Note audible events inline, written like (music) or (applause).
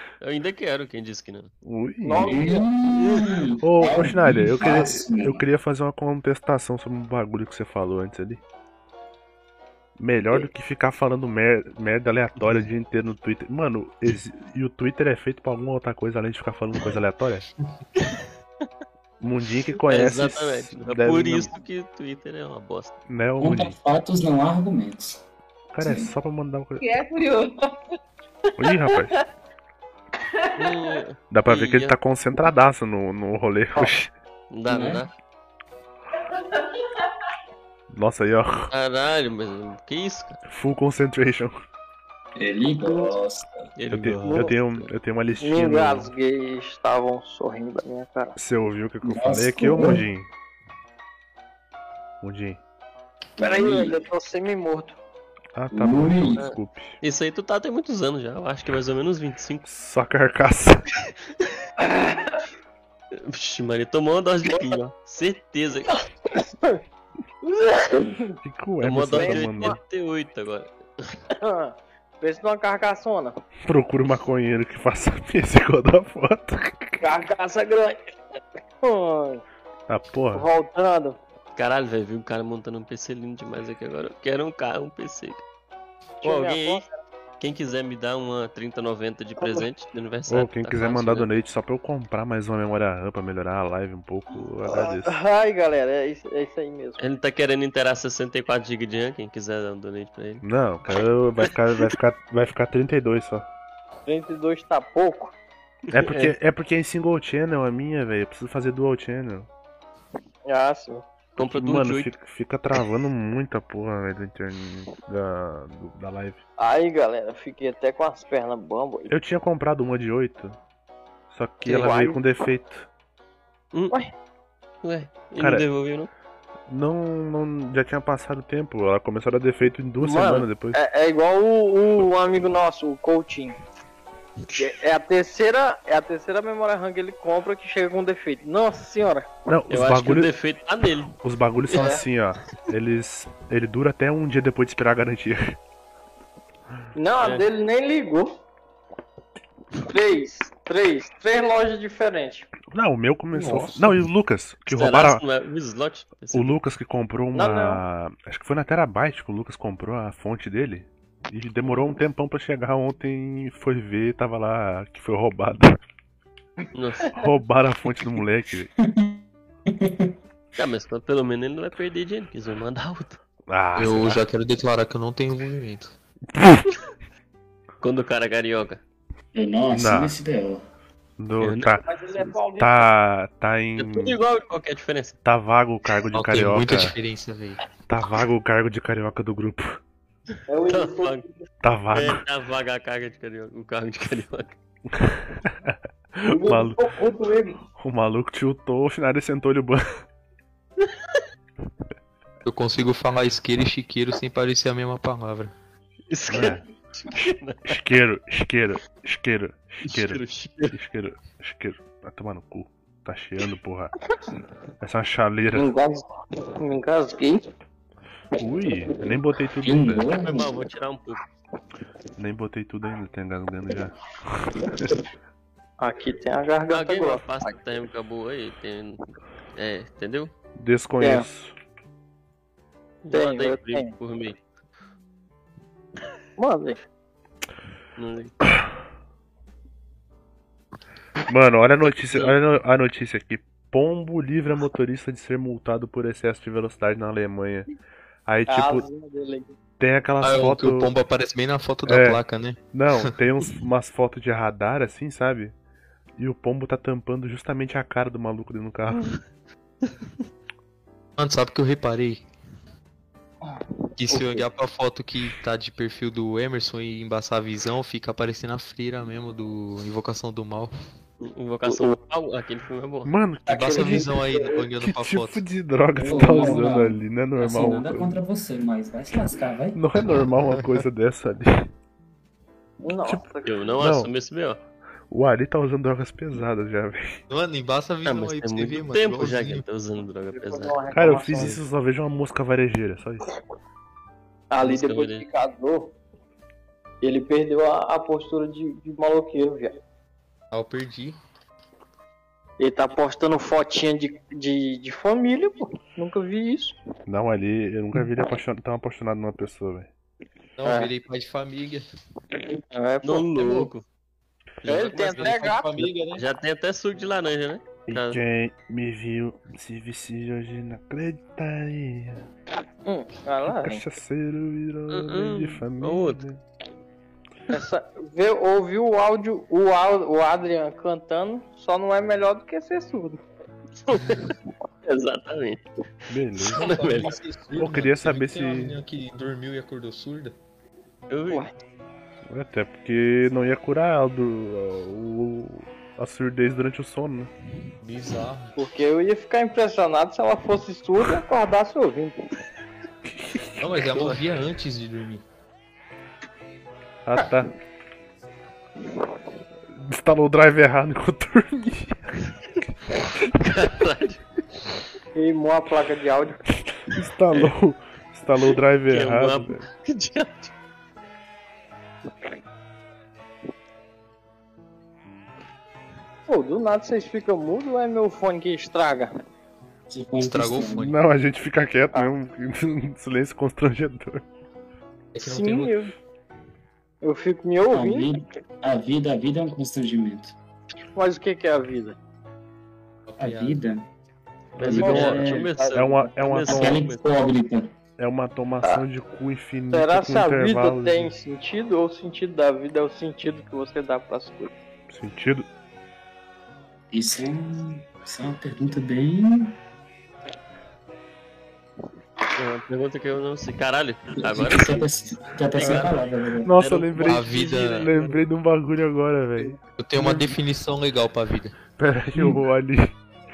Eu ainda quero, quem disse que não. Ui. Nossa. Hum, Ô, é ô Schneider, eu queria, fácil. né? eu queria fazer uma contestação sobre um bagulho que você falou antes ali. Melhor do que ficar falando mer- merda aleatória o dia inteiro no Twitter. Mano, exi- e o Twitter é feito pra alguma outra coisa além de ficar falando coisa (laughs) aleatória? Mundinho que conhece. É, exatamente. É deve por não- isso que o Twitter é uma bosta. Né, o Contra Mundinho? fatos, não há argumentos. Cara, é Sim. só pra mandar uma coisa. Que é curioso. Ih, rapaz. Hum, Dá pra ver que ele tá concentradaço no, no rolê hoje. Não dá, não Né? dá. Nossa, aí ó, Caralho, mas que isso, cara? full concentration. Ele gosta. Ele Eu tenho, gosta. eu tenho, um- eu tenho uma Me listinha. no- engasguei e estavam sorrindo da minha cara. Você ouviu o que, que eu Nossa, falei aqui, ô mano. Mundim? Mundim. Peraí, ainda tô semi-morto. (laughs) Ah, tá Ui. bom, então, desculpe. Isso aí tu tá tem muitos anos já, eu acho que é mais ou menos 25. Só carcaça. (laughs) Vixe, Maria, tomou uma dose (laughs) de pinho, ó. Certeza. Que que o tomou uma Emerson dose tá de mandando? 88 agora. Ah, Pensa numa carcaçona. Procura um maconheiro que faça (laughs) pizza igual da foto. Carcaça grande. (laughs) Ai, Ah, porra. Voltando. Caralho, velho, vi um cara montando um PC lindo demais aqui agora. Eu quero um carro, um PC. Pô, Deixa eu ver a alguém aí, foto. quem quiser me dar uma 3090 de presente de aniversário. Ô, quem tá quiser fácil, mandar né? donate só pra eu comprar mais uma memória RAM pra melhorar a live um pouco, eu agradeço. Ai, galera, é isso, é isso aí mesmo. Ele tá querendo inteirar 64GB de RAM, quem quiser dar um donate pra ele. Não, cara, eu- vai ficar, vai ficar, vai ficar 32 só. 32 tá pouco. É porque, é porque em single channel a minha, velho, eu preciso fazer dual channel. Ah, sim. Compra do Mano, 8. fica, fica travando muita porra, velho, do internet, da, do- da live. Aí, galera, fiquei até com as pernas bambo. aí. Eu tinha comprado uma de 8, só que Que ela guai. veio com defeito. Ué, ele Cara, não devolveu, não? Não, não, já tinha passado o tempo, ela começou a dar defeito em duas Mano, semanas depois. É, é igual o, o amigo nosso, o Coutinho. É, é a terceira, é a terceira memória RAM que ele compra que chega com defeito. Nossa senhora. Não, os Eu acho que o bagulhos defeito tá nele. os bagulhos são É. assim, ó. Eles ele dura até um dia depois de esperar a garantia. (laughs) Não, a É. dele nem ligou. Três, três, três lojas diferentes. Não, o meu começou. Nossa. Não, e o Lucas, que Será roubaram a- que não é o slot? Esse O Lucas que comprou uma. Não, Acho que foi na Terabyte que o Lucas comprou a fonte dele. E demorou um tempão pra chegar ontem. Foi ver, tava lá que foi roubado. Nossa, (laughs) Roubaram a fonte do moleque. velho. tá, mas pelo menos ele não vai perder dinheiro, porque eles vão mandar outro. Ah, Eu já quero declarar que eu não tenho envolvimento. Quando o cara é carioca. Eu não assino Não. esse B.O. do- tá, Mas ele é paulista. tá, tá em. É tudo igual, qual que é a diferença? Tá vago o cargo de Não, tem muita carioca. diferença, velho. Tá vago o cargo de carioca do grupo. É o Tá Wilson. vaga, Tá vago. é, tá vaga a carga de carioca, o carro (laughs) de carioca. (laughs) Eu O, malu- tô puto com ele. o maluco tiltou, o Schneider sentou ele o banco. Eu consigo falar isqueiro e chiqueiro sem parecer a mesma palavra. Isso que É. Isqueiro, isqueiro, isqueiro, isqueiro. Isqueiro, isqueiro. Vai tomar no cu. Tá cheirando, porra. Essa é uma chaleira. Me engas- Me engasguei. Ui, eu nem botei tudo ainda. Pingou? Foi mal, vou tirar um pouco. Nem botei tudo ainda, tem engasgando já. Aqui tem a garganta Alguém agora. tá me passa o térmica boa aí, tem... É, entendeu? Desconheço. Tem, Manda eu aí, primo, tenho. por mim. Mano, Tipo, Manda aí. É. Mano, olha a notícia, olha no- a notícia aqui. Pombo livra motorista de ser multado por excesso de velocidade na Alemanha. Aí, Ah, a tipo, asinha Ah, dele aí. tem aquelas Ah, o, fotos. o pombo aparece bem na foto da É. placa, né? Não, tem uns- umas fotos de radar assim, sabe? E o pombo tá tampando justamente a cara do maluco dentro do carro. Uhum. Mano, sabe o que eu reparei? Que se eu olhar pra foto que tá de perfil do Emerson e embaçar a visão, fica aparecendo a freira mesmo do Invocação do Mal. Invocação do mal, aquele filme é bom. Mano, que, Embaça a Aquele- visão aí, olhando que (laughs) pra tipo foto. de droga tu Ô, tá não, usando não. ali? Não é normal. Assim, nada contra você, mas vai se lascar, vai. Não é normal uma coisa dessa né? ali. Nossa, Eu não, Não. assumo esse Ah, B.O. O Ari tá usando drogas pesadas já, velho. Mano, embaça a Ah, visão mas aí pra tem você ver, muito mano. tempo já que igualzinho. ele tá usando droga pesada. Cara, eu fiz isso só vejo uma mosca varejeira, só isso. Ali Música depois dele. que casou, ele perdeu a, a postura de, de maloqueiro, viado. Ah, eu perdi. Ele tá postando fotinha de, de, de família, pô. Nunca vi isso. Não, ali, eu nunca vi ele apaixonado, tão apaixonado numa pessoa, velho. Não, É. virei pai de família. É, Não, pô. louco. É, ele Já, tem Mas virei pai de até gato. família, né? já tem até suco de laranja, né? E Cara. quem me viu se vestir hoje na acreditaria. Hum, vai lá, hein. Cachaceiro virou Hum, homem de hum. família. Outro. Essa, vê, ouvir o áudio, o, au- o Adrian cantando, só não é melhor do que ser surdo. Exatamente. Beleza. (laughs) Não, velho. Eu queria saber Tem uma se- menina que dormiu e acordou surda. Eu vi. (laughs) Ué. Até porque não ia curar a, do, o- a surdez durante o sono, né? Bizarro. Porque eu ia ficar impressionado se ela fosse surda e acordasse ouvindo. Não, mas ela ouvia antes de dormir. Ah, tá. Instalou o drive errado enquanto dormi. Queimou a placa de áudio. (laughs) Instalou, instalou o drive Que é errado. uma- velho. Que diabo? Pô, do nada vocês ficam mudo ou é meu fone que estraga? Tipo, Estragou o estranho. fone. Não, a gente fica quieto mesmo. (laughs) Silêncio constrangedor. É que não tem Sim, outro. eu, eu fico me A ouvindo, vida, a vida, a vida é um constrangimento. mas o que, que é a vida? A vida Mas É igual, uma- já começou. É uma, é uma, Tá Começou. toma- aquela incógnita. é uma tomação de cu infinita Será com se a intervalos vida tem de sentido ou o sentido da vida é o sentido que você dá pras coisas? sentido. Isso é, um- isso é uma pergunta bem. um- É uma pergunta que eu não sei. Caralho, agora Tem até, tem até sem palavra, né? Nossa, eu Era um lembrei, a vida- lembrei de um bagulho agora, velho. Eu tenho uma definição legal pra vida. Pera aí, eu vou ali. (laughs)